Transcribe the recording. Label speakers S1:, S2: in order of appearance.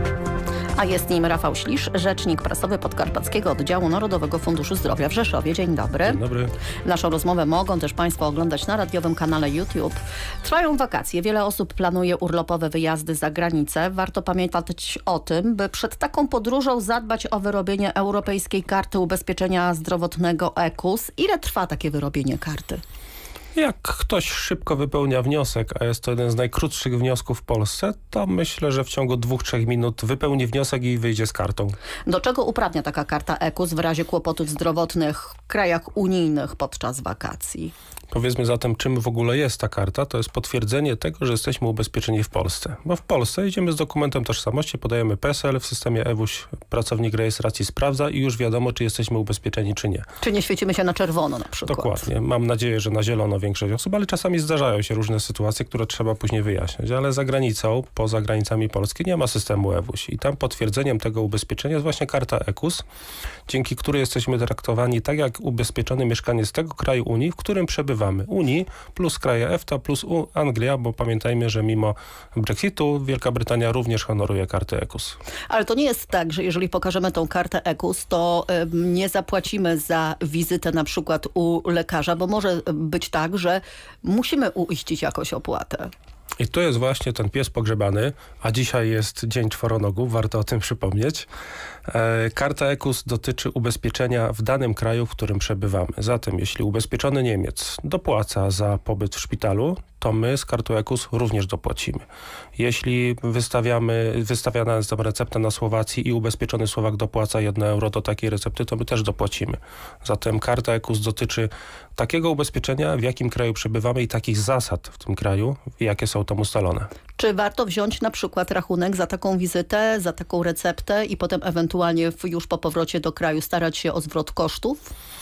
S1: A jest nim Rafał Ślisz, rzecznik prasowy Podkarpackiego Oddziału Narodowego Funduszu Zdrowia w Rzeszowie. Dzień dobry.
S2: Dzień dobry.
S1: Naszą rozmowę mogą też Państwo oglądać na radiowym kanale YouTube. Trwają wakacje. Wiele osób planuje urlopowe wyjazdy za granicę. Warto pamiętać o tym, by przed taką podróżą zadbać o wyrobienie Europejskiej Karty Ubezpieczenia Zdrowotnego EKUS. Ile trwa takie wyrobienie karty?
S2: Jak ktoś szybko wypełnia wniosek, a jest to jeden z najkrótszych wniosków w Polsce, to myślę, że w ciągu dwóch, trzech minut wypełni wniosek i wyjdzie z kartą.
S1: Do czego uprawnia taka karta EKUS w razie kłopotów zdrowotnych w krajach unijnych podczas wakacji?
S2: Powiedzmy zatem, czym w ogóle jest ta karta. To jest potwierdzenie tego, że jesteśmy ubezpieczeni w Polsce. Bo w Polsce idziemy z dokumentem tożsamości, podajemy PESEL, w systemie EWUŚ pracownik rejestracji sprawdza i już wiadomo, czy jesteśmy ubezpieczeni, czy nie.
S1: Czy nie świecimy się na czerwono na przykład?
S2: Dokładnie. Mam nadzieję, że na zielono większość osób, ale czasami zdarzają się różne sytuacje, które trzeba później wyjaśniać. Ale za granicą, poza granicami Polski nie ma systemu EWUŚ i tam potwierdzeniem tego ubezpieczenia jest właśnie karta EKUS, dzięki której jesteśmy traktowani tak jak ubezpieczony mieszkaniec tego kraju Unii, w którym przebywamy. Unii plus kraje EFTA plus Anglia, bo pamiętajmy, że mimo Brexitu Wielka Brytania również honoruje kartę EKUS.
S1: Ale to nie jest tak, że jeżeli pokażemy tą kartę EKUS, to nie zapłacimy za wizytę na przykład u lekarza, bo może być tak, że musimy uiścić jakąś opłatę.
S2: I to jest właśnie ten pies pogrzebany, a dzisiaj jest Dzień Czworonogów, warto o tym przypomnieć. E, Karta EKUS dotyczy ubezpieczenia w danym kraju, w którym przebywamy. Zatem jeśli ubezpieczony Niemiec dopłaca za pobyt w szpitalu, to my z kartą EKUS również dopłacimy. Jeśli wystawiamy, wystawiana jest tam recepta na Słowacji i ubezpieczony Słowak dopłaca 1 euro do takiej recepty, to my też dopłacimy. Zatem karta EKUS dotyczy takiego ubezpieczenia, w jakim kraju przebywamy i takich zasad w tym kraju, jakie są tam ustalone.
S1: Czy warto wziąć na przykład rachunek za taką wizytę, za taką receptę i potem ewentualnie już po powrocie do kraju starać się o zwrot kosztów?